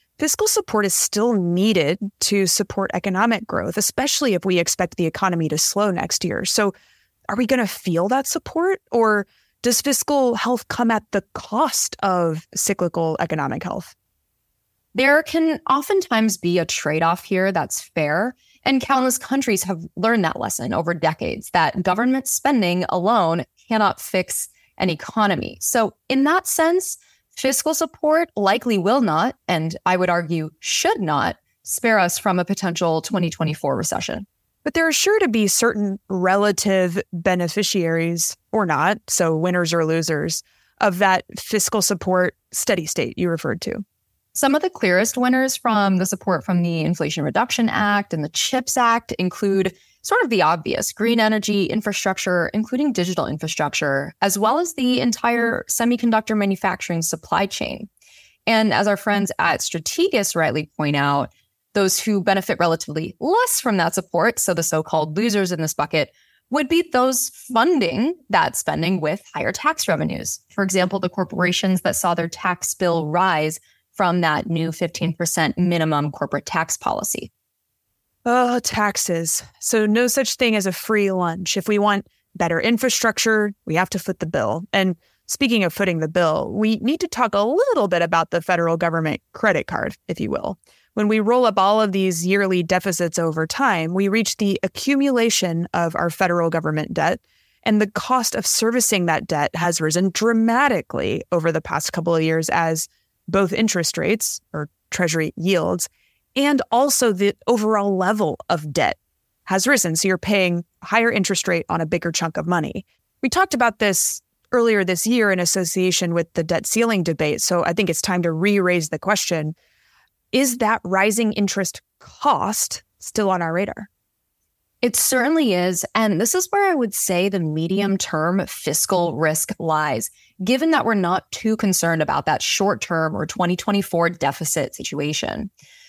fiscal support is still needed to support economic growth, especially if we expect the economy to slow next year. So, are we going to feel that support or does fiscal health come at the cost of cyclical economic health? There can oftentimes be a trade off here that's fair. And countless countries have learned that lesson over decades that government spending alone cannot fix an economy. So, in that sense, fiscal support likely will not, and I would argue should not, spare us from a potential 2024 recession. But there are sure to be certain relative beneficiaries or not, so winners or losers, of that fiscal support steady state you referred to. Some of the clearest winners from the support from the Inflation Reduction Act and the CHIPS Act include sort of the obvious green energy infrastructure, including digital infrastructure, as well as the entire semiconductor manufacturing supply chain. And as our friends at Strategas rightly point out, those who benefit relatively less from that support, so the so called losers in this bucket, would be those funding that spending with higher tax revenues. For example, the corporations that saw their tax bill rise from that new 15% minimum corporate tax policy. Oh, taxes. So, no such thing as a free lunch. If we want better infrastructure, we have to foot the bill. And speaking of footing the bill, we need to talk a little bit about the federal government credit card, if you will. When we roll up all of these yearly deficits over time, we reach the accumulation of our federal government debt. And the cost of servicing that debt has risen dramatically over the past couple of years as both interest rates or treasury yields and also the overall level of debt has risen. So you're paying higher interest rate on a bigger chunk of money. We talked about this earlier this year in association with the debt ceiling debate. So I think it's time to re raise the question is that rising interest cost still on our radar? It certainly is. And this is where I would say the medium term fiscal risk lies, given that we're not too concerned about that short term or 2024 deficit situation.